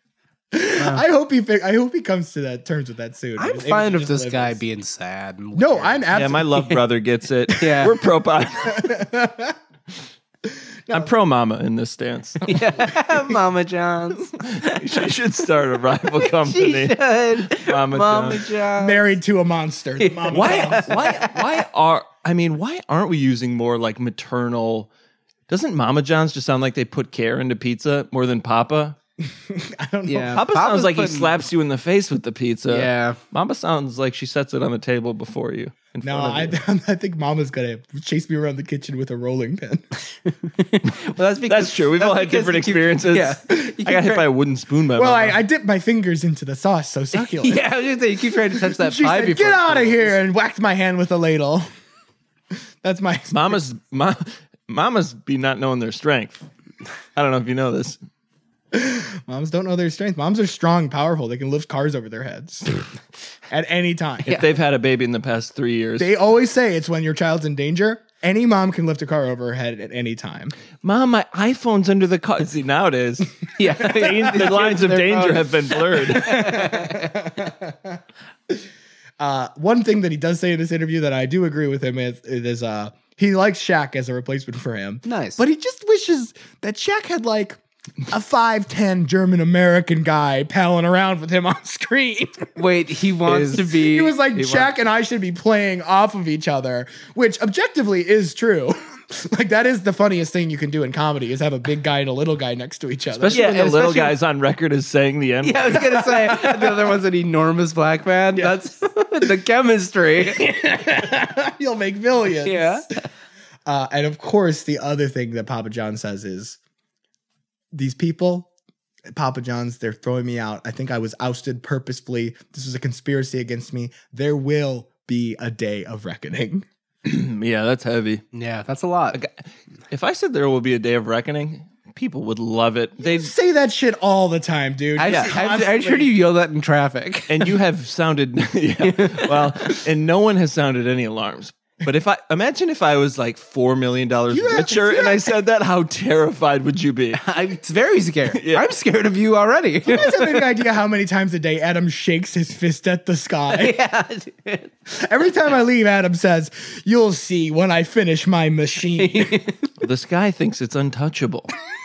I hope he. Fig- I hope he comes to that terms with that soon. I'm He's able fine to with just live this guy being sad. And No, weird. I'm absolutely. Yeah, my love brother gets it. Yeah. we're pro papa. I'm pro mama in this stance. yeah, Mama John's. she should start a rival She company. should. Mama, Mama John. John's. married to a monster. the mama Why? comes. Why? Why are? I mean, why aren't we using more like maternal? Doesn't Mama John's just sound like they put care into pizza more than Papa? I don't know. Yeah, Papa Papa's sounds like he putting- slaps you in the face with the pizza. Yeah. Mama sounds like she sets it on the table before you. in No, front of I, you. I think Mama's gonna chase me around the kitchen with a rolling pin. Well, that's because That's true. We've all had because different you- experiences. yeah. I got hit by a wooden spoon by Well, Mama. I, I dipped my fingers into the sauce, so succulent. Yeah, I was gonna say you keep trying to touch that she pie said, before. "Get it out of cools." here!" and whacked my hand with a ladle. That's my Mama's ma- mamas be not knowing their strength. I don't know if you know this. moms don't know their strength. Moms are strong, powerful. They can lift cars over their heads at any time. If they've had a baby in the past three years, They always say it's when your child's in danger. Any mom can lift a car over her head at any time. Mom, my iPhone's under the car. See, nowadays Yeah, the lines of danger have been blurred. one thing that he does say in this interview that I do agree with him is, is uh he likes Shaq as a replacement for him. Nice. But he just wishes that Shaq had like a 5'10 German American guy palling around with him on screen. Wait, he wants Is- to be. he was like, He wa- Shaq and I should be playing off of each other, which objectively is true. like, that is the funniest thing you can do in comedy is have a big guy and a little guy next to each other. Especially Yeah, when the little especially- guy's on record as saying the N. Yeah, I was gonna say the other one's an enormous black man. That's the chemistry. You'll make millions. Yeah. Uh, and of course, the other thing that Papa John says is these people, Papa John's, they're throwing me out. I think I was ousted purposefully. This was a conspiracy against me. There will be a day of reckoning. yeah, that's heavy. Yeah, that's a lot. If I said there will be a day of reckoning, people would love it. They Say that shit all the time, dude. I, Just I, I, constantly- heard you yell that in traffic. and you have sounded yeah, well, and no one has sounded any alarms. But if I imagine if I was like four million dollars You have- richer and I said that, how terrified would you be? I, it's very scary. Yeah. I'm scared of you already. You guys have any idea how many times a day Adam shakes his fist at the sky? yeah, dude. Every time I leave, Adam says, You'll see when I finish my machine. The sky thinks it's untouchable,